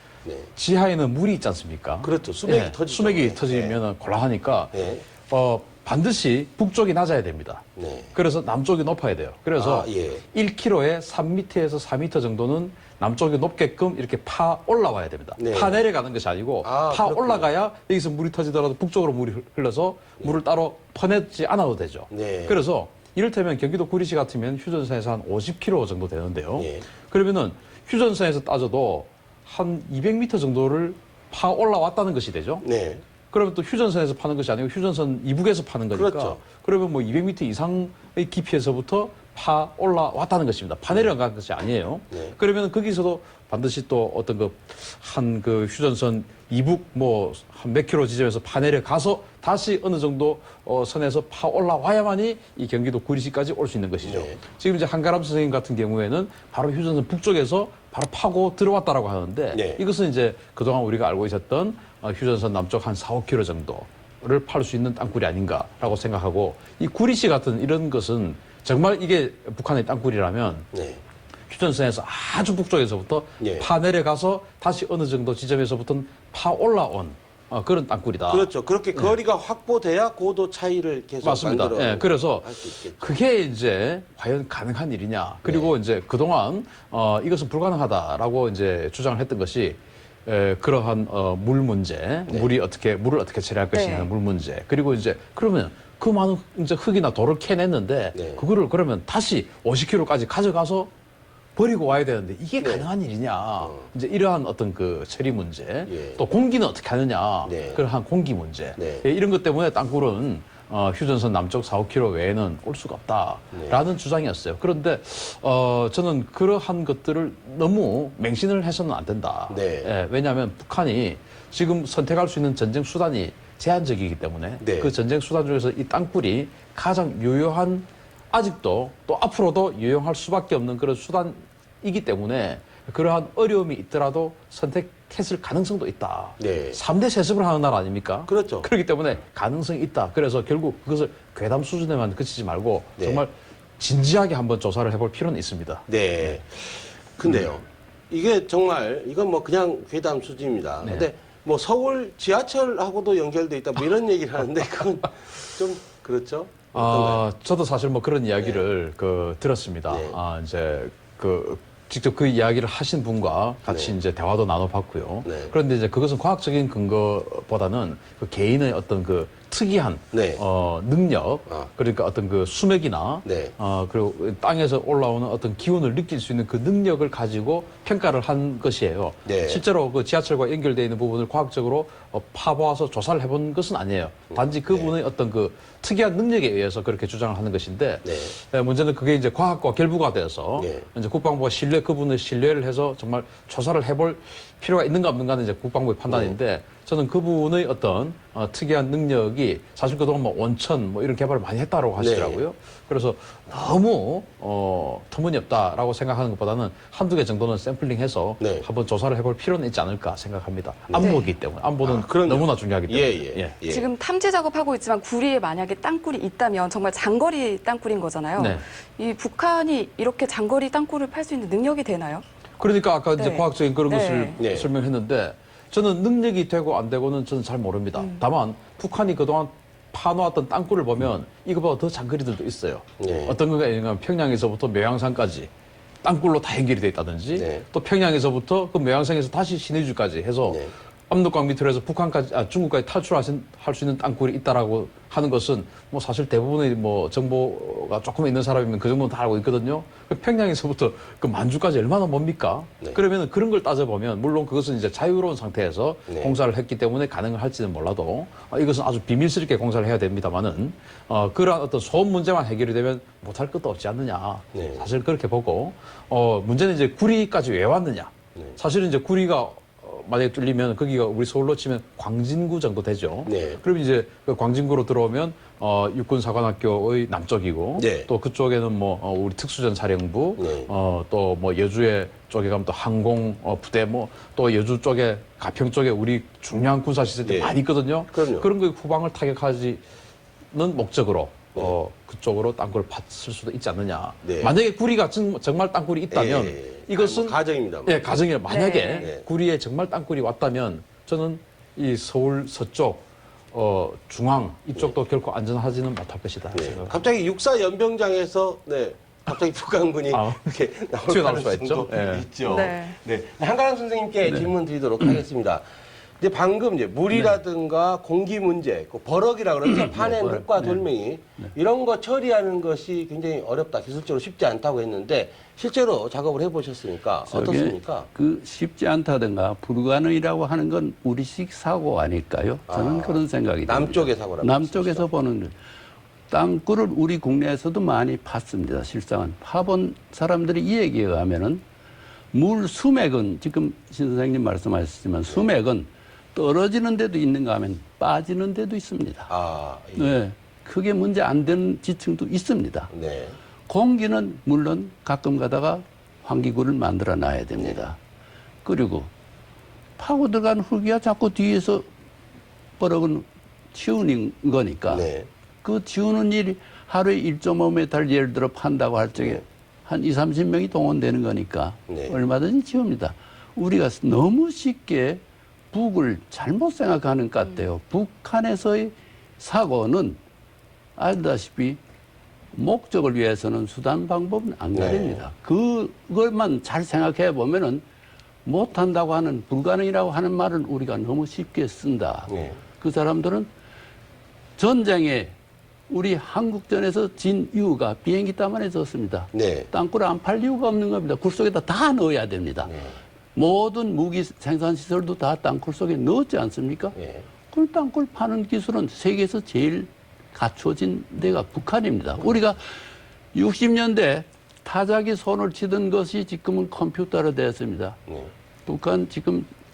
네. 지하에는 물이 있지 않습니까? 그렇죠. 수맥이 예, 터지죠. 수맥이 네. 터지면 곤란하니까 네. 어, 반드시 북쪽이 낮아야 됩니다. 네. 그래서 남쪽이 높아야 돼요. 그래서 아, 예. 1km에 3m에서 4m 정도는 남쪽이 높게끔 이렇게 파 올라와야 됩니다. 네. 파 내려가는 것이 아니고 아, 파 그렇군요. 올라가야 여기서 물이 터지더라도 북쪽으로 물이 흘러서 물을 따로 퍼내지 않아도 되죠. 네. 그래서 이를테면 경기도 구리시 같으면 휴전선에서 한 50km 정도 되는데요. 예. 그러면은 휴전선에서 따져도 한 200m 정도를 파 올라왔다는 것이 되죠. 네. 그러면 또 휴전선에서 파는 것이 아니고 휴전선 이북에서 파는 거니까 그렇죠. 그러면 뭐 200m 이상의 깊이에서부터 파 올라왔다는 것입니다. 파 내려간 것이 아니에요. 네. 그러면 거기서도 반드시 또 어떤 그한그 휴전선 이북 뭐 한 몇 킬로 지점에서 파 내려가서 다시 어느 정도 어 선에서 파 올라와야만이 이 경기도 구리시까지 올 수 있는 것이죠. 네. 지금 이제 한가람 선생님 같은 경우에는 바로 휴전선 북쪽에서 바로 파고 들어왔다라고 하는데 네. 이것은 이제 그동안 우리가 알고 있었던 어, 휴전선 남쪽 한 4, 5km 정도 를 팔 수 있는 땅굴이 아닌가라고 생각하고 이 구리시 같은 이런 것은 정말 이게 북한의 땅굴이라면 네. 휴전선에서 아주 북쪽에서부터 예. 파 내려가서 다시 어느 정도 지점에서부터는 파 올라온 어, 그런 땅굴이다. 그렇죠. 그렇게 거리가 확보돼야 고도 차이를 계속 맞습니다. 만들어 예, 그래서 할수 있겠죠. 그게 이제 과연 가능한 일이냐. 그리고 네. 이제 그동안 어, 이것은 불가능하다라고 이제 주장을 했던 것이 에, 그러한 어, 물 문제, 네. 물이 어떻게 물을 어떻게 처리할 것이냐 네. 물 문제. 그리고 이제 그러면 그 많은 이제 흙이나 돌을 캐냈는데 네. 그거를 그러면 다시 50km까지 가져가서 버리고 와야 되는데 이게 네. 가능한 일이냐. 이제 이러한 어떤 그 처리 문제, 예. 또 공기는 어떻게 하느냐. 네. 그러한 공기 문제. 네. 예, 이런 것 때문에 땅굴은 어, 휴전선 남쪽 4, 5km 외에는 올 수가 없다라는 주장이었어요. 그런데 어, 저는 그러한 것들을 너무 맹신을 해서는 안 된다. 네. 예, 왜냐하면 북한이 지금 선택할 수 있는 전쟁 수단이 제한적이기 때문에 네. 그 전쟁 수단 중에서 이 땅굴이 가장 유효한 아직도 또 앞으로도 유용할 수밖에 없는 그런 수단이기 때문에 그러한 어려움이 있더라도 선택했을 가능성도 있다. 네. 삼대 세습을 하는 나라 아닙니까? 그렇죠. 그렇기 때문에 가능성이 있다. 그래서 결국 그것을 괴담 수준에만 그치지 말고 네. 정말 진지하게 한번 조사를 해볼 필요는 있습니다. 네. 근데요. 이게 정말 이건 뭐 그냥 괴담 수준입니다. 네. 근데 뭐 서울 지하철하고도 연결돼 있다 뭐 이런 얘기를 하는데 그건 좀 그렇죠? 아, 저도 사실 뭐 그런 이야기를 그 들었습니다. 네. 아, 이제 그 직접 그 이야기를 하신 분과 같이 네. 이제 대화도 나눠봤고요. 네. 그런데 이제 그것은 과학적인 근거보다는 그 개인의 어떤 그 특이한 네. 어, 능력, 아. 그러니까 어떤 그 수맥이나 네. 어, 그리고 땅에서 올라오는 어떤 기운을 느낄 수 있는 그 능력을 가지고 평가를 한 것이에요. 네. 실제로 그 지하철과 연결되어 있는 부분을 과학적으로 어, 파보아서 조사를 해본 것은 아니에요. 단지 그분의 어떤 그 특이한 능력에 의해서 그렇게 주장을 하는 것인데 네. 예, 문제는 그게 이제 과학과 결부가 돼서 네. 이제 국방부가 신뢰 그분을 신뢰를 해서 정말 조사를 해볼 필요가 있는가 없는가는 이제 국방부의 판단인데 저는 그분의 어떤 어, 특이한 능력이 사실 그동안 뭐 원천 뭐 이런 개발을 많이 했다라고 하시더라고요. 그래서 너무 어, 터무니없다라고 생각하는 것보다는 한두 개 정도는 샘플링해서 네. 한번 조사를 해볼 필요는 있지 않을까 생각합니다. 안보기 때문에 안보는 아, 그럼요. 너무나 중요하기 때문에. 예, 예. 예. 지금 탐지 작업하고 있지만 구리에 만약에 땅굴이 있다면 정말 장거리 땅굴인 거잖아요. 네. 이 북한이 이렇게 장거리 땅굴을 팔 수 있는 능력이 되나요? 그러니까 아까 이제 네. 과학적인 그런 네. 것을 네. 설명했는데 저는 능력이 되고 안 되고는 저는 잘 모릅니다. 음. 다만 북한이 그동안 파놓았던 땅굴을 보면 이거보다 더 장거리들도 있어요. 네. 어떤 거가 있냐면 평양에서부터 매양산까지 땅굴로 다 연결이 돼 있다든지 네. 또 평양에서부터 그 매양산에서 다시 신해주까지 해서 네. 압록강 밑으로 해서 북한까지 아, 중국까지 탈출할 수 있는 땅굴이 있다라고 하는 것은 뭐 사실 대부분의 뭐 정보가 조금 있는 사람이면 그 정도는 다 알고 있거든요. 그 평양에서부터 그 만주까지 얼마나 멉니까? 네. 그러면 그런 걸 따져보면 물론 그것은 이제 자유로운 상태에서 네. 공사를 했기 때문에 가능을 할지는 몰라도 아, 이것은 아주 비밀스럽게 공사를 해야 됩니다만은 어, 그러한 어떤 소음 문제만 해결이 되면 못할 것도 없지 않느냐. 네. 사실 그렇게 보고 어, 문제는 이제 구리까지 왜 왔느냐. 네. 사실은 이제 구리가 어, 만약에 뚫리면 거기가 우리 서울로 치면 광진구 정도 되죠. 네. 그럼 이제 그 광진구로 들어오면 어, 육군사관학교의 남쪽이고 네. 또 그쪽에는 뭐 어, 우리 특수전 사령부 네. 어, 또 뭐 여주에 쪽에 가면 또 항공 어, 부대 뭐 또 여주 쪽에 가평 쪽에 우리 중요한 군사 시설들이 네. 많이 있거든요. 그럼요. 런 거에 후방을 타격하지는 목적으로 어, 그쪽으로 땅굴을 팠을 수도 있지 않느냐. 네. 만약에 구리가 정, 정말 땅굴이 있다면 예. 이것은 아니, 뭐 가정입니다. 예, 가정에 만약에 네. 구리에 정말 땅굴이 왔다면 저는 이 서울 서쪽 어 중앙 이쪽도 결코 안전하지는 못할 것이다. 네. 생각합니다. 갑자기 육사 연병장에서 네. 갑자기 북한군이 아, 이렇게 나올 튀어나올 수가 있죠. 예. 있죠. 네. 네. 한가람 선생님께 질문 드리도록 하겠습니다. 이제 방금 이제 물이라든가 공기 문제, 그 버럭이라 그러죠. 파낸 버럭. 네. 돌멩이 이런 거 처리하는 것이 굉장히 어렵다, 기술적으로 쉽지 않다고 했는데 실제로 작업을 해보셨으니까 어떻습니까? 그 쉽지 않다든가 불가능이라고 하는 건 우리식 사고 아닐까요? 저는 아, 그런 생각이 듭니다. 남쪽의 사고라고 남쪽에서 보는 거. 땅굴을 우리 국내에서도 많이 팠습니다. 실상은 파본 사람들이 이 얘기에 의하면은 물 수맥은 지금 신 선생님 말씀하셨지만 수맥은 떨어지는 데도 있는가 하면 빠지는 데도 있습니다. 아, 예. 네. 크게 문제 안 되는 지층도 있습니다. 네. 공기는 물론 가끔 가다가 환기구를 만들어 놔야 됩니다. 그리고 파고 들어간 흙이야 자꾸 뒤에서 버럭은 치우는 거니까 네. 그 치우는 일이 하루에 1.5m 예를 들어 판다고 할 적에 한 2, 30명이 동원되는 거니까 네. 얼마든지 치웁니다. 우리가 너무 쉽게 북을 잘못 생각하는 것 같아요. 북한에서의 사고는 알다시피 목적을 위해서는 수단 방법은 안 네. 가립니다. 그것만 잘 생각해 보면은 못한다고 하는 불가능이라고 하는 말은 우리가 너무 쉽게 쓴다. 네. 그 사람들은 전쟁에 우리 한국전에서 진 이유가 비행기 때문에 졌습니다. 네. 땅굴 안팔 이유가 없는 겁니다. 굴 속에다 다 넣어야 됩니다. 네. 모든 무기 생산 시설도 다 땅굴 속에 넣었지 않습니까? 예. 그 땅굴 파는 기술은 세계에서 제일 갖춰진 데가 북한입니다. 우리가 60년대 타자기 손을 치던 것이 지금은 컴퓨터로 되었습니다. 네. 북한 지금